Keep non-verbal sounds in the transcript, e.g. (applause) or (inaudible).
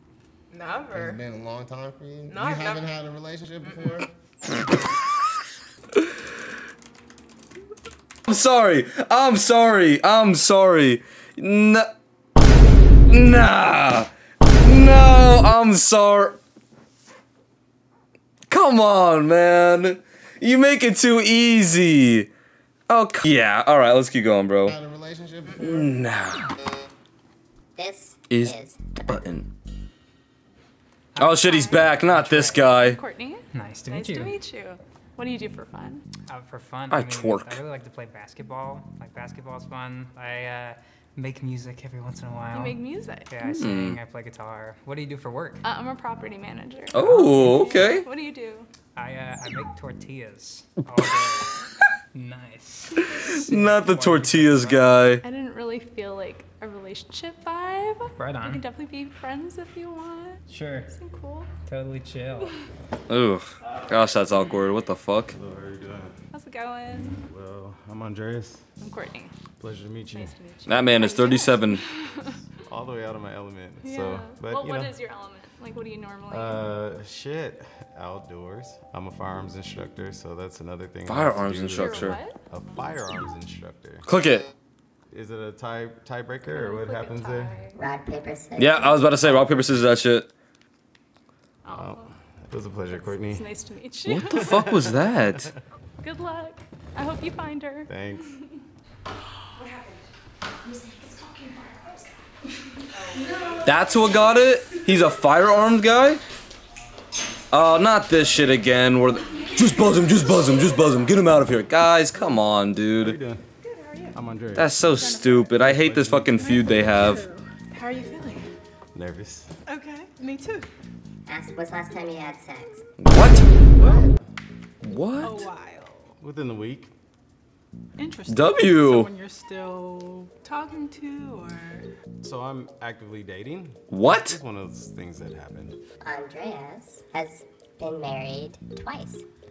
Never. it been a long time for you? No, you I've haven't never- had a relationship before? (laughs) I'm sorry. I'm sorry. I'm sorry. Nah. Nah. No, I'm sorry. Come on, man. You make it too easy. Oh, c- yeah. All right, let's keep going, bro. had a relationship before? Nah. This Is is button. Oh shit, he's back. Not this guy. Courtney. Nice to Nice meet you. to meet you. What do you do for fun? Uh, for fun, I mean, twerk. I really like to play basketball. Like basketball's fun. I uh, make music every once in a while. You make music. Yeah, I sing. I play guitar. What do you do for work? Uh, I'm a property manager. Oh, okay. What do you do? I uh, I make tortillas (laughs) all day. Nice. (laughs) Not the tortillas guy. I didn't really feel like a relationship vibe. Right on. We can definitely be friends if you want. Sure. Isn't cool? Totally chill. (laughs) Ugh. Gosh, that's awkward. What the fuck? Hello, how are you doing? How's it going? Well, I'm Andreas. I'm Courtney. Pleasure to meet you. Nice to meet you. That man is 37. (laughs) All the way out of my element. Yeah. So, but well, you what know, is your element? Like, what do you normally? uh, shit, outdoors. I'm a firearms instructor, so that's another thing. I have to Firearms instructor. A firearms instructor. Click it. Is it a tie tiebreaker or what happens there? tie. rock, paper, scissors. Yeah, I was about to say rock, paper, scissors, that shit. Oh, It was a pleasure, Courtney. it's (laughs) nice to meet you. What the fuck was that? (laughs) Good luck. I hope you find her. Thanks. (laughs) What happened? That's what got it? He's a firearms guy? Oh, not this shit again. Where the- just buzz him, just buzz him, just buzz him. Get him out of here. Guys, come on, How you dude. doing? I'm Andreas. That's so stupid. I hate this fucking feud they have. How are you feeling? nervous. Okay, me too. Ask when's the last time you had sex? What? A What? while. Within the week. Interesting. W. Someone you're still talking to, or So I'm actively dating. What? It's one of those things that happen. Andreas has been married twice.